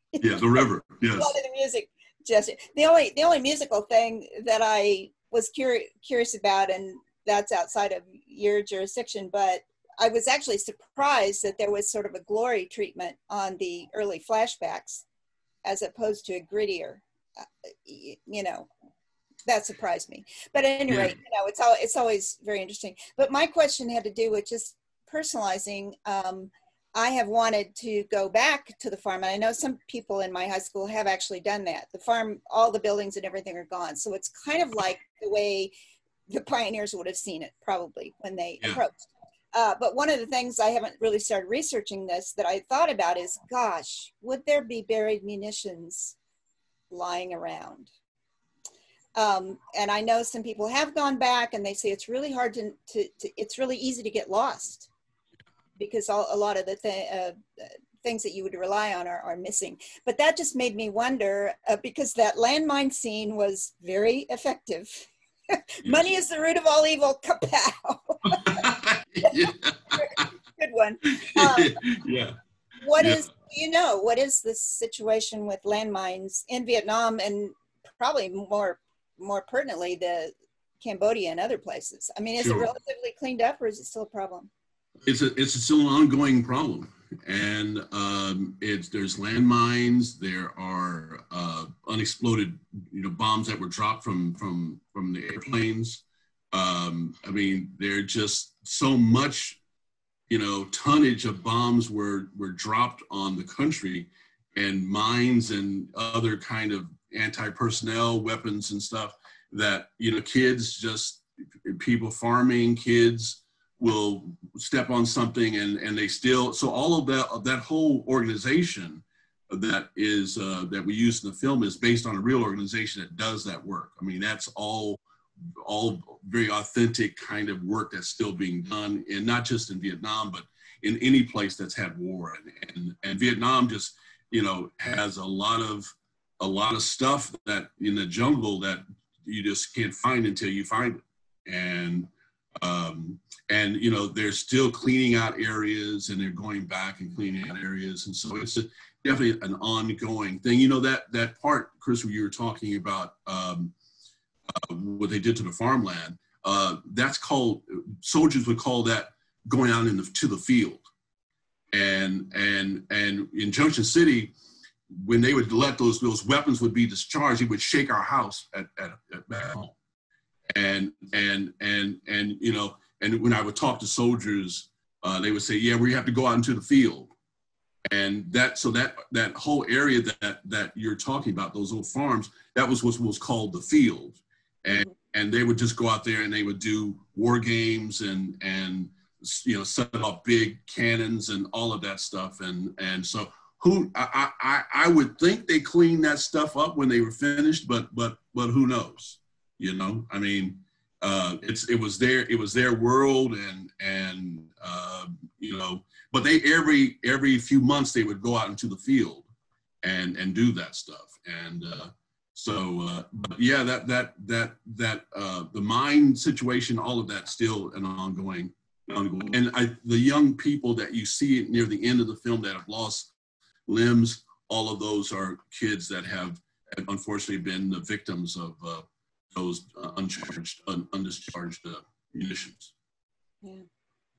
Yeah, the river. Yes. lot of the music just the only the only musical thing that i was curious curious about and that's outside of your jurisdiction but i was actually surprised that there was sort of a glory treatment on the early flashbacks as opposed to a grittier uh, y- you know that surprised me. But anyway, Yeah. you know, it's all it's always very interesting. But my question had to do with just personalizing. Um, I have wanted to go back to the farm. And I know some people in my high school have actually done that. The farm, all the buildings and everything are gone. So it's kind of like the way the pioneers would have seen it probably when they Yeah. approached. Uh, but one of the things I haven't really started researching this that I thought about is gosh, would there be buried munitions lying around? Um, and I know some people have gone back and they say it's really hard to, to, to it's really easy to get lost because all, a lot of the th- uh, things that you would rely on are, are missing. But that just made me wonder uh, because that landmine scene was very effective. Money is the root of all evil. Kapow! Good one. Um, yeah. What Yeah. is you know what is the situation with landmines in Vietnam and probably more more pertinently the Cambodia and other places? I mean, is Sure. it relatively cleaned up or is it still a problem? it's a it's still an ongoing problem and um, it's there's landmines there are uh, unexploded you know bombs that were dropped from from from the airplanes. Um, i mean there just so much you know tonnage of bombs were were dropped on the country. And mines and other kind of anti-personnel weapons and stuff that you know kids just people farming kids will step on something and and they still so all of that that whole organization that is uh, that we use in the film is based on a real organization that does that work. I mean that's all all very authentic kind of work that's still being done and not just in vietnam but in any place that's had war. And and, and vietnam just you know has a lot of a lot of stuff that in the jungle that you just can't find until you find it. And um, and you know they're still cleaning out areas and they're going back and cleaning out areas. And so it's a, definitely an ongoing thing. You know that that part chris you were talking about um, uh, what they did to the farmland uh, that's called soldiers would call that going out in the, to the field. And and and in junction city when they would let those those weapons would be discharged it would shake our house at, at, at home. And and and and you know and when i would talk to soldiers uh, they would say yeah we have to go out into the field. And that so that that whole area that that you're talking about those old farms that was what was called the field. And and they would just go out there and they would do war games and and you know set off big cannons and all of that stuff. And and so who I, I I would think they cleaned that stuff up when they were finished, but but but who knows? You know, I mean, uh, it's it was their it was their world, and and uh, you know, but they every every few months they would go out into the field and and do that stuff, and uh, so uh, but yeah, that that that that uh, the mine situation, all of that still an ongoing. ongoing. And I, the young people that you see near the end of the film that have lost limbs, all of those are kids that have unfortunately been the victims of uh, those uh, uncharged, un- undischarged uh, munitions. Yeah.